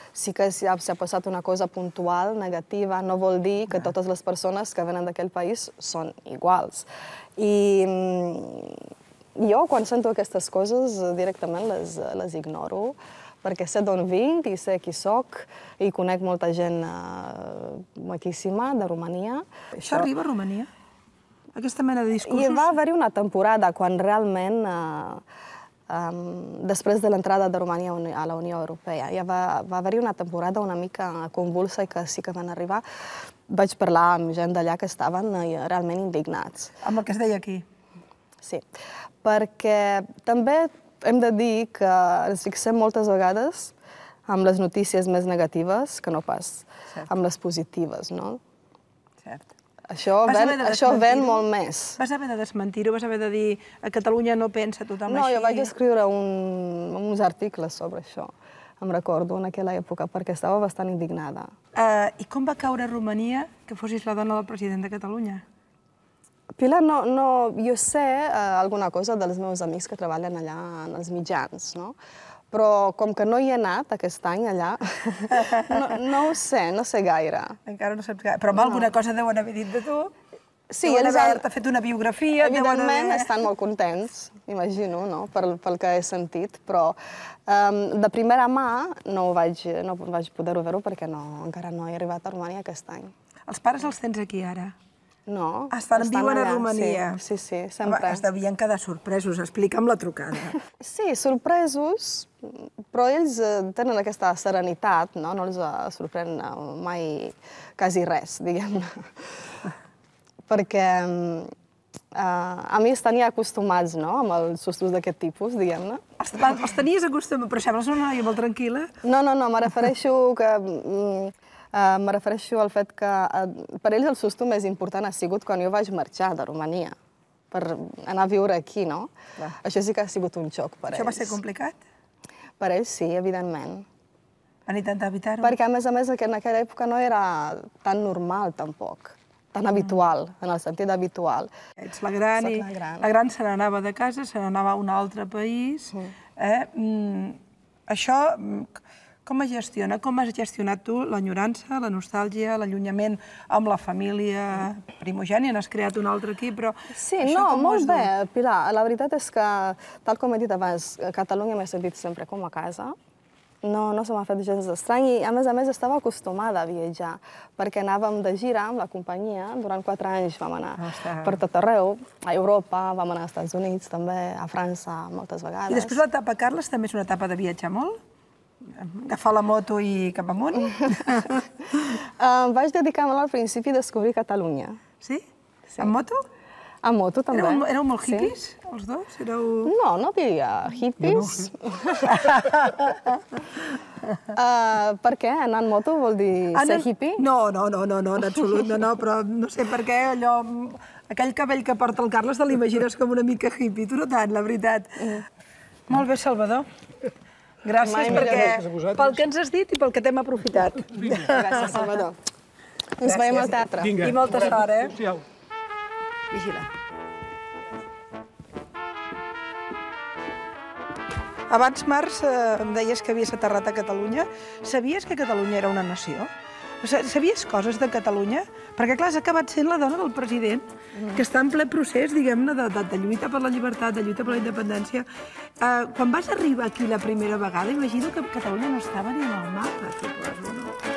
sí que si ha, si ha passat una cosa puntual, negativa, no vol dir que totes les persones que venen d'aquell país són iguals. I mm, jo, quan sento aquestes coses, directament les, les ignoro, perquè sé d'on vinc i sé qui sóc i conec molta gent eh, maquíssima de Romania. Això arriba a Romania? Aquesta mena de discursos? I va haver-hi una temporada quan realment, eh, um, després de l'entrada de Romania a la Unió Europea, ja va, va haver-hi una temporada una mica convulsa i que sí que van arribar. Vaig parlar amb gent d'allà que estaven eh, realment indignats. Amb el que es deia aquí. Sí, perquè també hem de dir que ens fixem moltes vegades amb les notícies més negatives que no pas Cert. amb les positives, no? Cert. Això Vas ven, de això ven molt més. Vas haver de desmentir-ho, vas haver de dir a Catalunya no pensa tothom No, així. jo vaig escriure un, uns articles sobre això, em recordo, en aquella època, perquè estava bastant indignada. Uh, I com va caure a Romania que fossis la dona del president de Catalunya? Pilar, no, no, jo sé uh, alguna cosa dels meus amics que treballen allà en els mitjans, no? Però com que no hi he anat aquest any allà, no, no ho sé, no sé gaire. Encara no saps gaire. Però amb alguna cosa deuen haver dit de tu. Sí, deuen ells han- fet una biografia. Evidentment haver- estan molt contents, imagino, no? pel, pel que he sentit, però um, de primera mà no, ho vaig, no vaig poder-ho veure perquè no, encara no he arribat a Romania aquest any. Els pares els tens aquí ara. No, Estan, viuen a allà, Romania. Sí, sí, sí Home, sempre. es devien quedar sorpresos. Explica'm la trucada. Sí, sorpresos, però ells eh, tenen aquesta serenitat, no? No els eh, sorprèn eh, mai quasi res, diguem-ne. Perquè eh, a mi estan ja acostumats, no?, amb els sustos d'aquest tipus, diguem-ne. Els, els tenies acostumats, però sembles una noia molt tranquil·la. No, no, no, me refereixo que... Mm, uh, me refereixo al fet que uh, per ells el susto més important ha sigut quan jo vaig marxar de Romania per anar a viure aquí, no? Això sí que ha sigut un xoc per Això ells. va ser complicat? Per ells sí, evidentment. Van intentar evitar-ho? Perquè, a més a més, en aquella època no era tan normal, tampoc. Tan habitual, en el sentit habitual. Ets la gran Soc i la gran. la gran se n'anava de casa, se n'anava a un altre país. Eh? Mm, això, mm, com es gestiona? Com has gestionat tu l'enyorança, la nostàlgia, l'allunyament amb la família primogènia? N'has creat un altre aquí, però... Sí, no, molt bé? Pilar. La veritat és que, tal com he dit abans, Catalunya m'he sentit sempre com a casa. No, no se m'ha fet gens estrany i, a més a més, estava acostumada a viatjar, perquè anàvem de gira amb la companyia. Durant quatre anys vam anar Ostres. per tot arreu, a Europa, vam anar als Estats Units, també a França, moltes vegades. I després l'etapa Carles també és una etapa de viatjar molt? Agafar la moto i cap amunt? Em vaig dedicar molt al principi a descobrir Catalunya. Sí? sí. En moto? A moto, també. Éreu, éreu molt Sí. hippies, els dos? Éreu... No, no diria hippies. uh, per què? Anar en moto vol dir Ah, ser no- hippie? No, no, no, no, no, en absolut, no, no, però no sé per què allò... Aquell cabell que porta el Carles te l'imagines com una mica hippie, tu no tant, la veritat. Molt bé, Salvador. Gràcies Mai perquè, pel que ens has dit i pel que t'hem aprofitat. Gràcies, Salvador. Ens veiem al teatre. Vinga. I molta sort, eh? Adéu-siau. Vigila. Abans, Març, eh, em deies que havies aterrat a Catalunya. Sabies que Catalunya era una nació? Sa- Sabies coses de Catalunya? Perquè, clar, has acabat sent la dona del president, que està en ple procés, diguem-ne, de, de, de lluita per la llibertat, de lluita per la independència. Eh, quan vas arribar aquí la primera vegada, imagino que Catalunya no estava ni en el mapa, suposo, no?